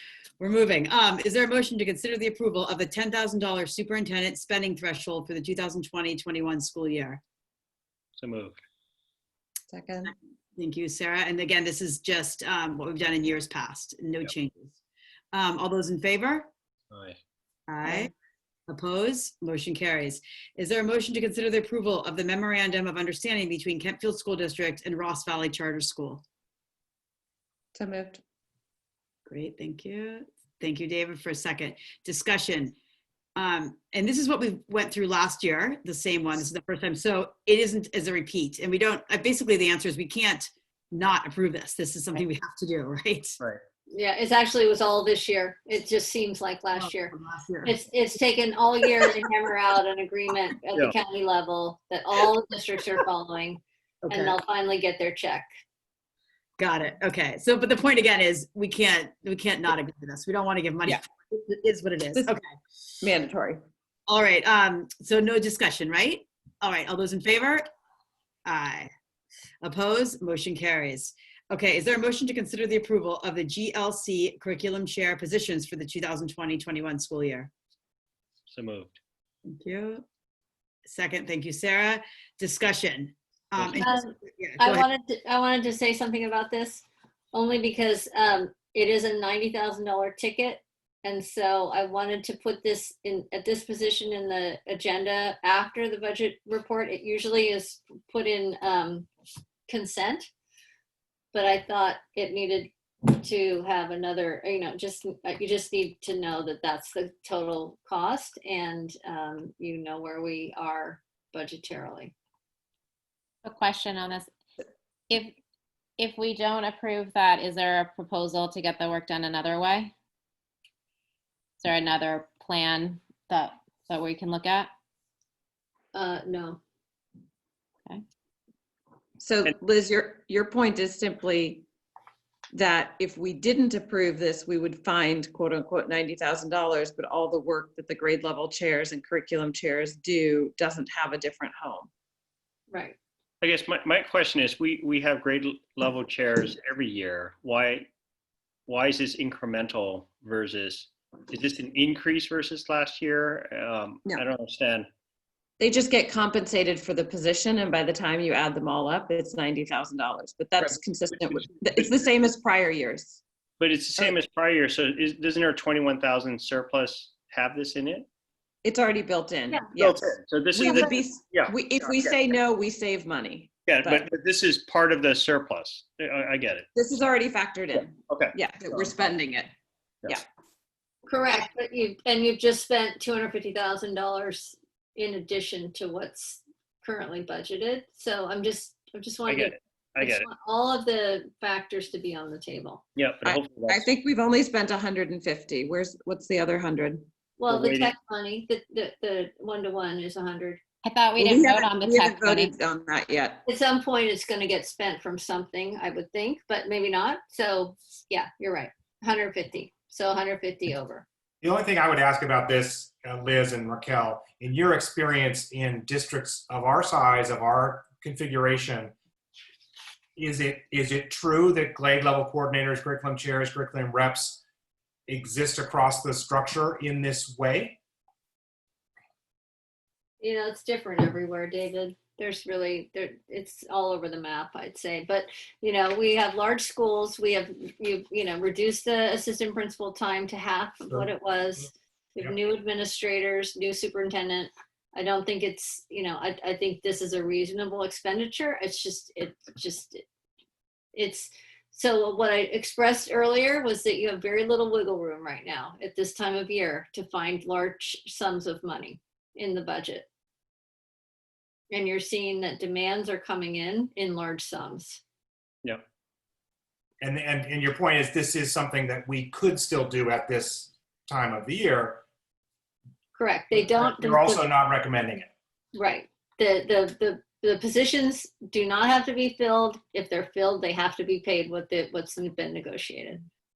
We're moving. Um, is there a motion to consider the approval of the ten thousand dollar superintendent spending threshold for the 2020-21 school year? So moved. Second, Thank you, Sarah. And again, this is just, um, what we've done in years past, no Yep. changes. Um, all those in favor? Aye. Aye. Oppose? Motion carries. Is there a motion to consider the approval of the memorandum of understanding between Kentfield School District and Ross Valley Charter School? so moved. Great, thank you. Thank you, David, for a second. Discussion. Um, and this is what we went through last year, the same one, this is the first time. So it isn't as a repeat and we don't, uh, basically the answer is we can't not approve this. This is something we have to do, right? Yeah, it's actually, it was all this year. It just seems like last year. Last year. It's, it's taken all year to hammer out an agreement at the county level that all the districts are following, Okay. and they'll finally get their check. Got it. Okay. So, but the point again is we can't, we can't not agree with this. We don't want to give money. Yeah. It is what it is. This- Okay. Mandatory. All right. Um, so no discussion, right? All right. All those in favor? Aye. Oppose? Motion carries. Okay. Is there a motion to consider the approval of the GLC curriculum chair positions for the 2020-21 school year? So moved. Thank you. Second. Thank you, Sarah. Discussion. Um, and- Um, yeah, go I ahead. wanted, to- I wanted to say something about this, only because um, it is a ninety thousand dollar ticket. And so I wanted to put this in, at this position in the agenda after the budget report. It usually is put in um, consent. But I thought it needed to have another, you know, just, you just need to know that that's the total cost and um, you know where we are budgetarily. a question on this. If, if we don't approve that, is there a proposal to get the work done another way? Is there another plan that, that we can look at? Uh, no. So Liz, your, your point is simply that if we didn't approve this, we would find quote unquote $90,000, but all the work that the grade level chairs and curriculum chairs do doesn't have a different home. Right. I guess my, my question is, we, we have grade l- level chairs every year. Why, why is this incremental versus, is this an increase versus last year? Um, No. I don't understand. They just get compensated for the position and by the time you add them all up, it's $90,000, but that's Right. consistent with, it's the same as prior years. But it's the Uh, same as prior year, so is, doesn't our 21,000 surplus have this in it? It's already built in, Yeah. yes. So this We is, would the- be, yeah, we- if we say no, we save money. yeah, but- but but this is part of the surplus. I- I, I get it. This is already factored in. Okay. Yeah, that we're spending it. Correct, but you, and you've just spent two hundred fifty thousand dollars in addition to what's currently budgeted, so I'm just, I just I wanted. get to- it. I get just it. want All of the factors to be on the table. Yeah, but hopefully I that's, think we've only spent 150. Where's, what's the other 100? Well, We're the waiting. tech money, the, the, the one-to-one is a hundred. I thought we didn't vote on the We tech. haven't money. voted on that yet. At some point, it's gonna get spent from something, I would think, but maybe not, so, yeah, you're right, hundred fifty, so hundred fifty over. The only thing I would ask about this, uh, Liz and Raquel, in your experience in districts of our size, of our configuration, is it, is it true that grade level coordinators, curriculum chairs, curriculum reps exist across the structure in this way? You know, it's different everywhere, David. There's really there it's all over the map, I'd say. But you know, we have large schools, we have you you know, reduced the assistant principal time to half of what Sure. it was. We have Yep. new administrators, new superintendent. I don't think it's, you know, I I think this is a reasonable expenditure. It's just it just it's so what I expressed earlier was that you have very little wiggle room right now at this time of year to find large sums of money in the budget. And you're seeing that demands are coming in in large sums. And, and, and your point is this is something that we could still do at this time of the year. Correct. They don't. You're also not recommending it. Right. The, the, the, the positions do not have to be filled. If they're filled, they have to be paid what the, what's been negotiated.